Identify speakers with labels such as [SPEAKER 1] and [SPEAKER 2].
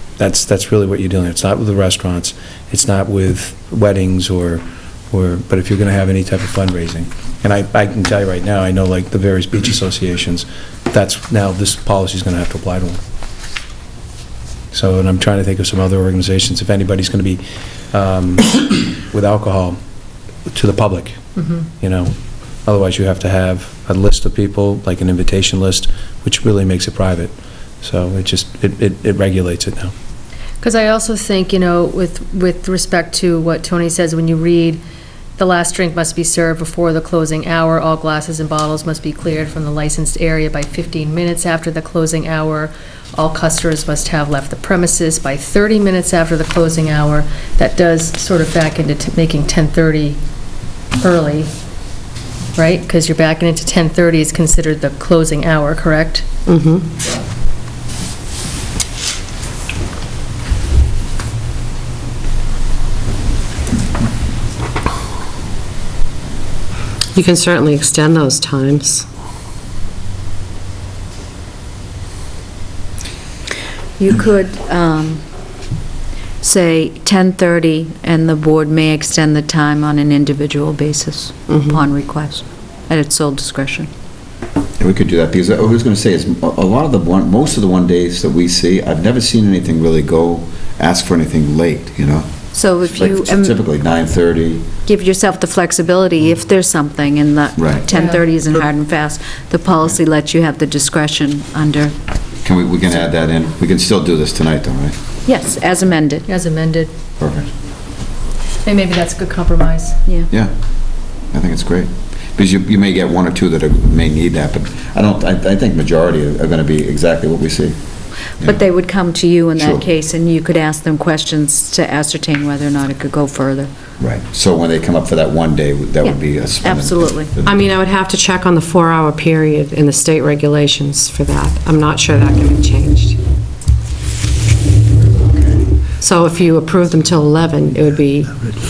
[SPEAKER 1] that's, that's really what you're dealing with. It's not with the restaurants, it's not with weddings or, or, but if you're going to have any type of fundraising. And I, I can tell you right now, I know like the various beach associations, that's, now this policy's going to have to apply to them. So, and I'm trying to think of some other organizations, if anybody's going to be um, with alcohol to the public, you know? Otherwise, you have to have a list of people, like an invitation list, which really makes it private. So it just, it- it it regulates it now.
[SPEAKER 2] Because I also think, you know, with, with respect to what Tony says, when you read, the last drink must be served before the closing hour, all glasses and bottles must be cleared from the licensed area by 15 minutes after the closing hour, all customers must have left the premises by 30 minutes after the closing hour. That does sort of back into t- making 10:30 early, right? Because you're backing into 10:30 is considered the closing hour, correct?
[SPEAKER 3] You can certainly extend those times.
[SPEAKER 4] You could um, say 10:30, and the board may extend the time on an individual basis upon request, at its sole discretion.
[SPEAKER 5] Yeah, we could do that, because I was gonna say, is a a lot of the one, most of the one days that we see, I've never seen anything really go, ask for anything late, you know?
[SPEAKER 4] So if
[SPEAKER 5] Like
[SPEAKER 4] you um,
[SPEAKER 5] typically nine thirty,
[SPEAKER 4] give yourself the flexibility, if there's something, and the
[SPEAKER 5] Mm-hmm. Right.
[SPEAKER 4] 10:30 isn't hard and fast, the policy lets you have the discretion under,
[SPEAKER 5] can we, we can add that in, we can still do this tonight though, right?
[SPEAKER 4] yes, as amended,
[SPEAKER 2] As amended.
[SPEAKER 5] Perfect,
[SPEAKER 2] Maybe that's a good compromise.
[SPEAKER 4] yeah.
[SPEAKER 5] yeah, I think it's great, because you, you may get one or two that are- may need that, but I don't, I, I think majority are are gonna be exactly what we see.
[SPEAKER 4] But they would come to you in
[SPEAKER 5] Sure.
[SPEAKER 4] that case, and you could ask them questions to ascertain whether or not it could go further.
[SPEAKER 5] Right. So when they come up for that one day, that would be a.
[SPEAKER 4] Absolutely.
[SPEAKER 3] I mean, I would have to check on the four-hour period in the state regulations for that. I'm not sure that can be changed. So if you approve them till 11, it would be